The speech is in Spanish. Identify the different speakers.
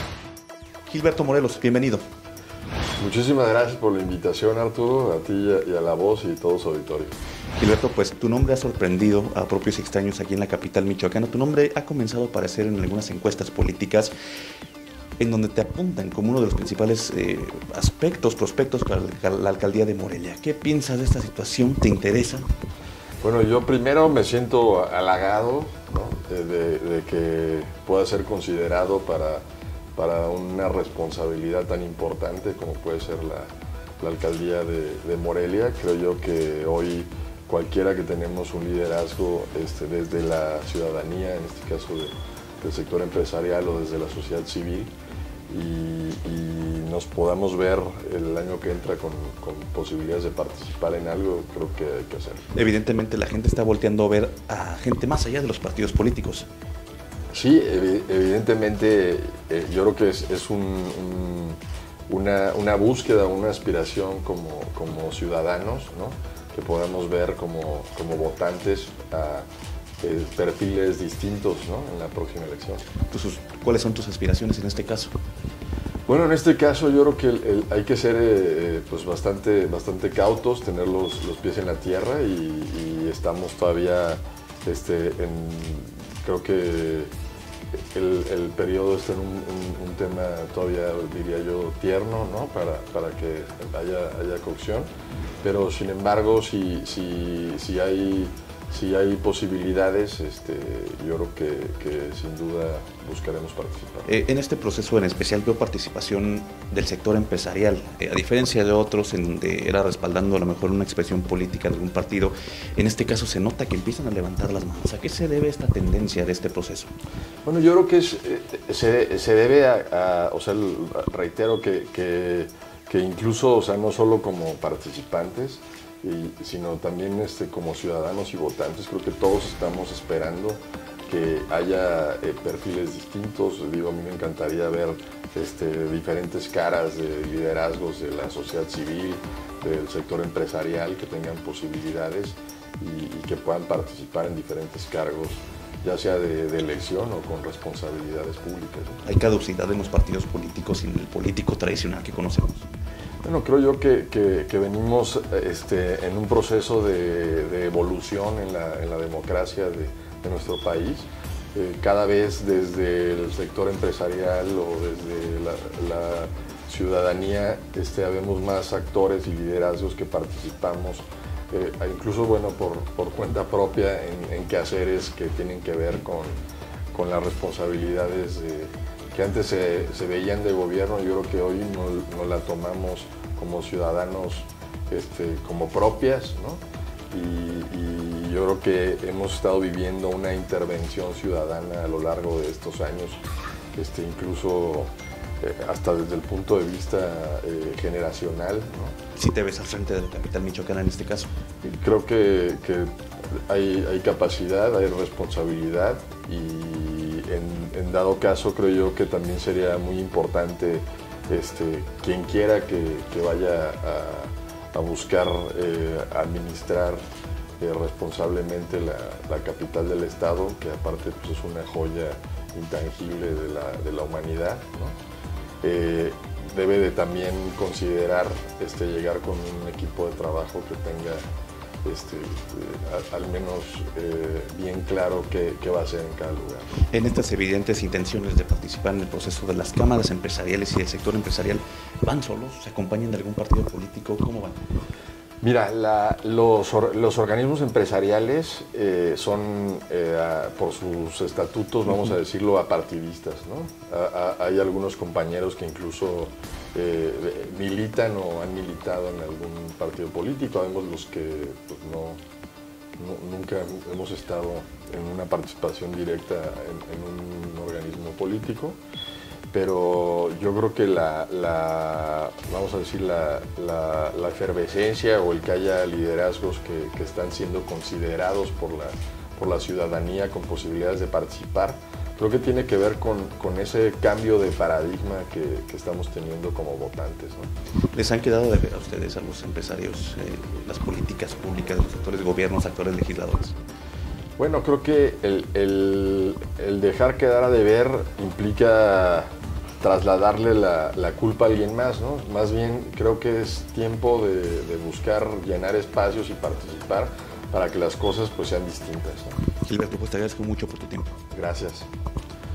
Speaker 1: Gilberto Morelos, bienvenido.
Speaker 2: Muchísimas gracias por la invitación Arturo, a ti y a La Voz y todo su auditorio.
Speaker 1: Gilberto, pues tu nombre ha sorprendido a propios y extraños aquí en la capital michoacana. Tu nombre ha comenzado a aparecer en algunas encuestas políticas en donde te apuntan como uno de los principales eh, aspectos, prospectos para la alcaldía de Morelia. ¿Qué piensas de esta situación? ¿Te interesa?
Speaker 2: Bueno, yo primero me siento halagado de, que pueda ser considerado para, para una responsabilidad tan importante como puede ser la, alcaldía de, Morelia. Creo yo que hoy cualquiera que tenemos un liderazgo este, desde la ciudadanía, en este caso del sector empresarial o desde la sociedad civil, y, nos podamos ver el año que entra con, posibilidades de participar en algo, creo que hay que hacerlo.
Speaker 1: Evidentemente la gente está volteando a ver a gente más allá de los partidos políticos.
Speaker 2: Sí, evidentemente eh, yo creo que es, una, búsqueda, una aspiración como, ciudadanos, que podamos ver como, como votantes a eh, perfiles distintos en la próxima elección.
Speaker 1: Entonces, ¿cuáles son tus aspiraciones en este caso?
Speaker 2: Bueno, en este caso yo creo que hay que ser eh, pues bastante, bastante cautos, tener los, pies en la tierra y, estamos todavía, este, en, creo que el, periodo está en un, tema todavía, diría yo, tierno, ¿no? Para, para que haya, haya cocción, pero sin embargo, si, si, si hay si hay posibilidades, este, yo creo que, sin duda buscaremos participar.
Speaker 1: Eh, en este proceso en especial veo participación del sector empresarial, eh, a diferencia de otros en donde era respaldando a lo mejor una expresión política de algún partido, en este caso se nota que empiezan a levantar las manos. ¿A qué se debe esta tendencia de este proceso?
Speaker 2: Bueno, yo creo que eh, se, debe a, o sea, reitero que, que, que incluso, o sea, no solo como participantes, sino también este, como ciudadanos y votantes. Creo que todos estamos esperando que haya eh, perfiles distintos. Digo, a mí me encantaría ver este, diferentes caras de liderazgos de la sociedad civil, del sector empresarial, que tengan posibilidades y, que puedan participar en diferentes cargos ya sea de, elección o con responsabilidades públicas.
Speaker 1: Hay caducidad en los partidos políticos y en el político tradicional que conocemos.
Speaker 2: Bueno, creo yo que, venimos este, en un proceso de, evolución en la, democracia de, nuestro país. Eh, cada vez desde el sector empresarial o desde la, ciudadanía este, habemos más actores y liderazgos que participamos, eh, incluso bueno, por, cuenta propia en, quehaceres que tienen que ver con, las responsabilidades de que antes se, veían de gobierno, yo creo que hoy no, la tomamos como ciudadanos este, como propias, y, yo creo que hemos estado viviendo una intervención ciudadana a lo largo de estos años, este, incluso eh, hasta desde el punto de vista eh, generacional.
Speaker 1: Si te ves al frente del capital michoacana en este caso.
Speaker 2: Creo que, hay, capacidad, hay responsabilidad y en, dado caso creo yo que también sería muy importante este, quien quiera que, vaya a, buscar eh, administrar eh, responsablemente la, capital del Estado, que aparte pues, es una joya intangible de la, humanidad, eh, debe de también considerar este, llegar con un equipo de trabajo que tenga este, eh, al menos eh, bien claro qué, va a hacer en cada lugar.
Speaker 1: En estas evidentes intenciones de participar en el proceso de las cámaras empresariales y del sector empresarial, ¿van solos? ¿Se acompañan de algún partido político? ¿Cómo van?
Speaker 2: Mira, los, organismos empresariales eh, son, por sus estatutos, vamos a decirlo, apartidistas. ¿no? hay algunos compañeros que incluso eh, militan o han militado en algún partido político, vemos los que pues, no, nunca hemos estado en una participación directa en, un organismo político, pero yo creo que la, vamos a decir, la, efervescencia o el que haya liderazgos que, que están siendo considerados por la, por la ciudadanía con posibilidades de participar, creo que tiene que ver con, con ese cambio de paradigma que, que estamos teniendo como votantes. ¿no?
Speaker 1: ¿Les han quedado de ver a ustedes, a los empresarios, eh, las políticas públicas los actores de gobiernos, actores legisladores?
Speaker 2: Bueno, creo que el, el, el dejar quedar a deber implica trasladarle la, la, culpa a alguien más, ¿no? Más bien creo que es tiempo de, de, buscar llenar espacios y participar para que las cosas pues sean distintas. ¿no?
Speaker 1: Gilberto, pues te agradezco mucho por tu tiempo.
Speaker 2: Gracias.